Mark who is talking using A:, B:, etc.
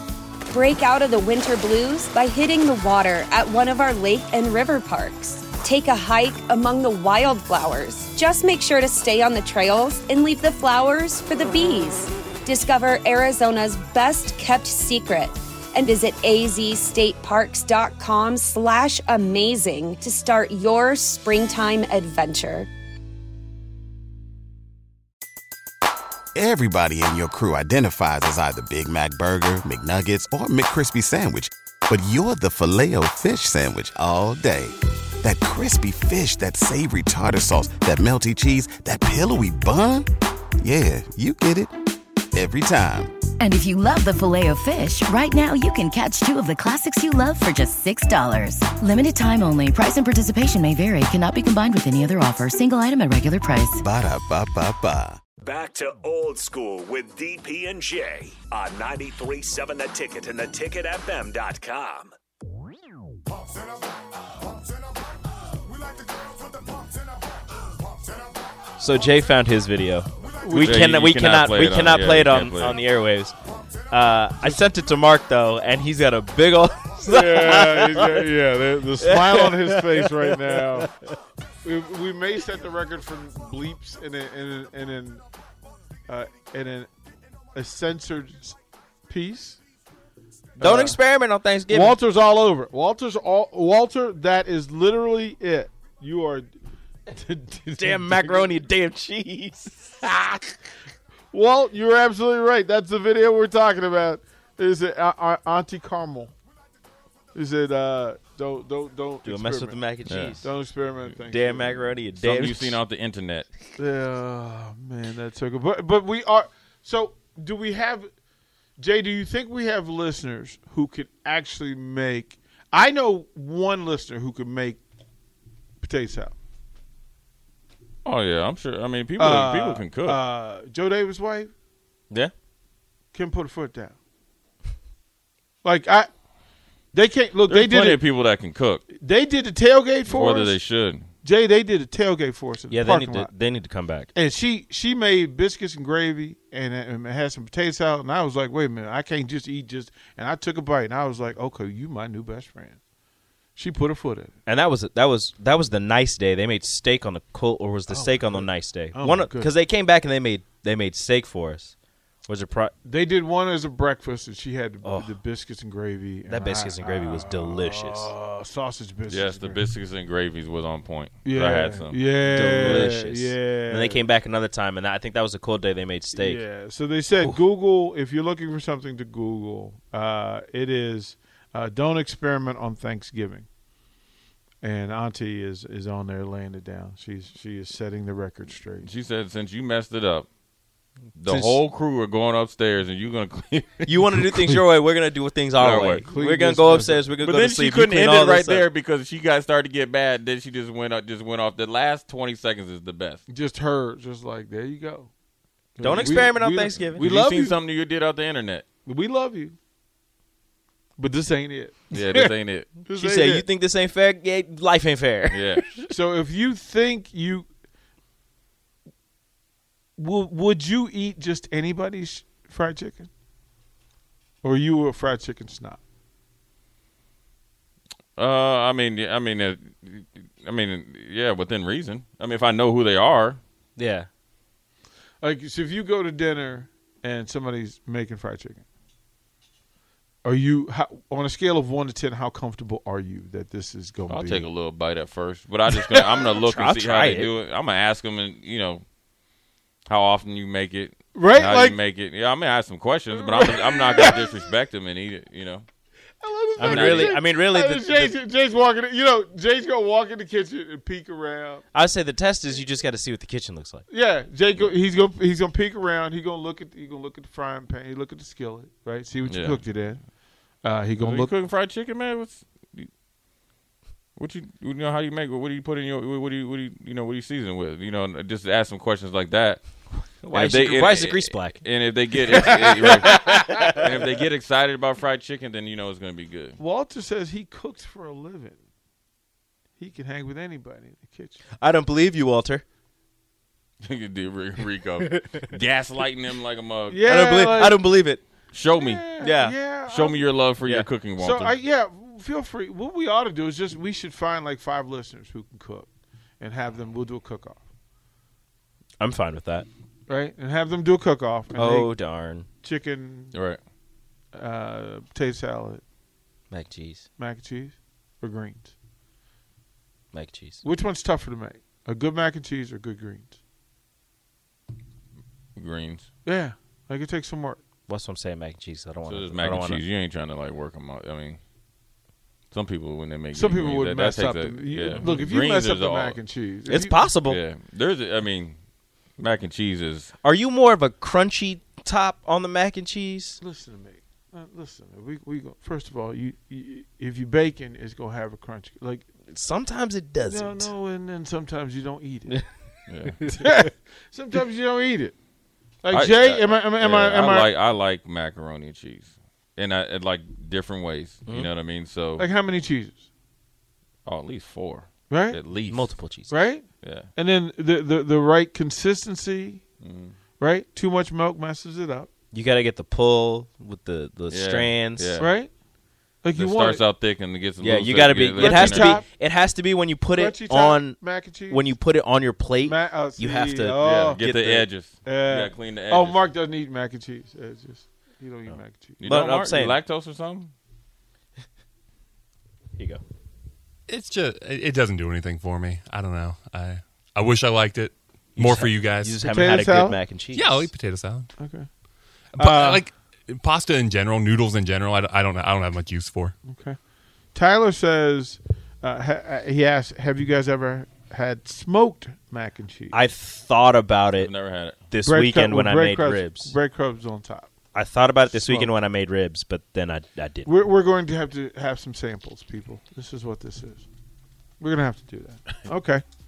A: Break out of the winter blues by hitting the water at one of our lake and river parks. Take a hike among the wildflowers. Just make sure to stay on the trails and leave the flowers for the bees. Discover Arizona's best kept secret and visit azstateparks.com slash amazing to start your springtime adventure.
B: Everybody in your crew identifies as either Big Mac Burger, McNuggets, or McCrispy Sandwich, but you're the filet fish Sandwich all day. That crispy fish, that savory tartar sauce, that melty cheese, that pillowy bun. Yeah, you get it every time.
C: And if you love the filet of fish, right now you can catch two of the classics you love for just $6. Limited time only. Price and participation may vary. Cannot be combined with any other offer. Single item at regular price.
B: Ba da ba ba ba.
D: Back to old school with DP and J on 93.7 The Ticket and theticketfm.com.
E: So Jay found his video. We
F: Yeah,
E: can
F: you-
E: we
F: you
E: cannot, we
F: it on-
E: cannot
F: yeah,
E: play
F: you
E: it
F: can't
E: on,
F: play it.
E: on the airwaves. Uh, I sent it to Mark though, and he's got a big old.
F: yeah, he's got- yeah, the, the smile on his face right now. We, we may set the record for bleeps in, a, in, an in an uh, in an a censored s- piece.
E: Don't experiment on Thanksgiving.
F: Walter's all over. Walter's all Walter. That is literally it. You are
E: damn macaroni, and damn cheese.
F: Walt, you're absolutely right. That's the video we're talking about. Is it uh, uh, Auntie Carmel? Is it uh, don't don't don't
E: Do a mess with the
F: experiment.
E: mac and
F: Yeah.
E: cheese.
F: Don't experiment. Thank
E: Damn macaroni, and damn.
G: Something you've seen off the internet.
F: Yeah, oh, man, that's so good. But but we are. So do we have? Jay, do you think we have listeners who could actually make? I know one listener who could make potato salad.
G: Oh yeah, I'm sure. I mean, people
F: Uh,
G: people can cook.
F: Uh, Joe Davis' wife
G: yeah,
F: can put a foot down. Like I, they can't look.
G: there's
F: they did
G: plenty
F: it.
G: of people that can cook.
F: They did the tailgate for
G: Whether
F: us.
G: they should.
F: Jay, they did a tailgate for us. In
E: yeah,
F: the
E: they
F: parking
E: need to
F: lot.
E: they need to come back.
F: and she she made biscuits and gravy and, and had some potato salad and I was like, wait a minute, I can't just eat just. And I took a bite and I was like, okay, you my new best friend. She put her foot in. it.
E: And that was that was that was the nice day. They made steak on the cold, or was the steak on the nice day?
F: Oh,
E: One
F: my goodness.
E: because they came back and they made they made steak for us. Was a pro-
F: They did one as a breakfast and she had the,
E: Oh.
F: the biscuits and gravy. And
E: that biscuits and gravy was delicious.
F: I- uh, sausage biscuits.
G: Yes,
F: and
G: the
F: gravy.
G: biscuits and gravies was on point.
F: Yeah,
G: I had some.
F: Yeah,
E: delicious.
F: Yeah,
E: And they came back another time, and I think that was a cold day. They made steak.
F: Yeah. So they said Google. If you're looking for something to Google, uh, it is uh, don't experiment on Thanksgiving. And Auntie is is on there laying it down. She's she is setting the record straight.
G: She said, since you messed it up, the
F: Since-
G: whole crew are going upstairs, and you're gonna clean.
E: You want to do things your way? We're gonna do things our,
G: Our
E: way.
G: way.
F: Clean
E: We're gonna
F: this
E: go
F: mess up.
E: upstairs. We're gonna
G: But
E: go
G: then
E: to
G: she
E: sleep.
G: couldn't
E: you clean
G: end it
E: all this
G: right there
E: up.
G: because she got started to get bad. Then she just went up, just went off. The last twenty seconds is the best.
F: Just her, just like there you go.
E: Don't
F: We-
E: experiment on
F: we-
E: Thanksgiving.
F: We
G: Have
F: love
G: seen
F: you.
G: Something you did off the internet.
F: We love you. But this ain't it.
G: Yeah, this ain't it.
F: This
E: She
F: ain't
E: said,
F: it.
E: "You think this ain't fair? Yeah, life ain't fair."
G: Yeah,
F: So if you think you would would you eat just anybody's fried chicken? Or you were a fried chicken snob?
G: uh, I mean, yeah, I mean, uh, I mean, yeah, within reason. I mean, if I know who they are,
E: Yeah.
F: Like so if you go to dinner and somebody's making fried chicken. Are you how, on a scale of 1 to 10 how comfortable are you that this is going
G: I'll
F: to be?
G: take a little bite at first, but I just gonna, I'm gonna look
E: I'll
G: and see how
E: try
G: they
E: it.
G: do it. I'm gonna ask them, and you know, how often you make it,
F: Right,
G: How
F: like-
G: you make it. Yeah, I'm gonna ask some questions, but I'm, I'm not gonna disrespect them and eat it. You know,
F: I
E: I
F: love
E: mean,
F: this
E: really.
F: idea.
E: I mean, really.
F: Uh,
E: The,
F: Jay's,
E: the,
F: Jay's walking. You know, Jay's gonna walk in the kitchen and peek around.
E: I would say the test is you just got to see what the kitchen looks like.
F: Yeah, Jake. go- He's gonna he's gonna peek around. He gonna look at he gonna look at the frying pan. He look at the skillet, right? See what you
G: Yeah.
F: cooked it in. Uh, he
G: Are
F: gonna
G: you
F: look.
G: cooking fried chicken, man? What's what you you know how you make it? What do you put in your what do you what do you you know what do you season with? You know, and just ask some questions like that.
E: Why
G: And
E: is,
G: if
E: the
G: they-
E: why is the grease black?
G: And if they get ex- right. and if they get excited about fried chicken, then you know it's gonna be good.
F: Walter says he cooks for a living. He can hang with anybody in the kitchen.
E: I don't believe you, Walter.
G: You did Rick- Rico gaslighting them like a mug.
F: Yeah,
E: I don't believe.
F: like-
E: I don't believe it.
G: Show me.
E: Yeah.
F: yeah.
G: Show me your love for
E: Yeah.
G: your cooking,
F: So
G: Walter.
F: I, yeah, feel free. What we ought to do is just we should find like five listeners who can cook, and have them. We'll do a cook off,
E: I'm fine with that.
F: right? And have them do a cook off.
E: Oh darn,
F: chicken,
G: All right.
F: uh, potato salad,
E: mac cheese,
F: mac and cheese, or greens.
E: mac cheese.
F: Which one's tougher to make? A good mac and cheese or good greens?
G: Greens.
F: Yeah, like it takes some work.
E: What's what I'm saying? Mac and cheese. I don't want.
G: So there's
E: to.
G: mac
E: I don't
G: and
E: wanna-
G: cheese. You ain't trying to like work them out. I mean, some people when they make
F: Some
G: greens,
F: people would
G: that- that
F: mess
G: takes
F: up.
G: a-
F: the, you-
G: yeah.
F: Look, if you
G: Greens
F: mess up
G: is
F: the
G: all-
F: mac and cheese, if
E: It's
F: you-
E: possible.
G: Yeah, there's. A, I mean, mac and cheese is.
E: Are you more of a crunchy top on the mac and cheese?
F: Listen to me. Uh, listen, we we go, first of all, you, you if you baking, it's gonna have a crunch. Like
E: Sometimes it
F: no,
E: doesn't.
F: no, and then sometimes you don't eat it.
G: Yeah.
F: sometimes you don't eat it. Like
G: I-
F: Jay,
G: I-
F: am I am, I- am
G: yeah,
F: I am I,
G: like uh, I like macaroni and cheese, and I and like different ways.
F: Mm-hmm.
G: You know what I mean? So
F: like how many cheeses?
G: oh, at least four,
F: Right,
G: at least
E: Multiple cheese.
F: right,
G: Yeah,
F: and then the the, the right consistency.
G: Mm.
F: Right, too much milk messes it up.
E: You gotta get the pull with the the
G: Yeah,
E: strands.
G: yeah.
F: Right, like you
G: it
F: want
G: starts out thick and it gets. A
E: Yeah,
G: little
E: you
G: thick,
E: gotta be.
G: get
E: It
G: little
E: has
G: thinner.
E: to
F: top.
E: be. It has to be when you put it
F: Crunchy top,
E: on.
F: mac and cheese.
E: When you put it on your plate,
F: Ma- oh,
E: you have
F: see,
E: to.
F: oh.
G: Yeah, get,
E: get
G: the,
E: the-
G: edges.
F: Yeah.
G: you gotta clean the edges.
F: Oh, Mark doesn't eat mac and cheese. Uh, It's just he don't eat mac and cheese.
G: you
E: But
G: know,
E: I'm
G: Mark,
E: saying-
G: you lactose or something.
E: Here you go.
H: It's just it it doesn't do anything for me. I don't know. I I wish I liked it more
E: just
H: for
E: have-
H: you guys.
E: You just
F: Potato
E: haven't had a
F: salad?
E: good mac and cheese.
H: yeah, I'll eat potato salad.
F: Okay.
H: Pa-
E: Uh,
H: like pasta in general, noodles in general. I, d- I don't know. I don't have much use for.
F: Mm, Okay. Tyler says uh, ha- uh, he asked, "Have you guys ever had smoked mac and cheese?"
E: I thought about
G: I've
E: it
G: never had it.
E: this
F: Bread
E: weekend
F: cru-
E: when I
F: bread
E: made
F: crumbs-
E: ribs.
F: Bread crumbs on top.
E: I thought about it this
F: Smoke.
E: weekend when I made ribs, but then I I did.
F: We're we're going to have to have some samples, people. This is what this is. We're gonna have to do that. Okay.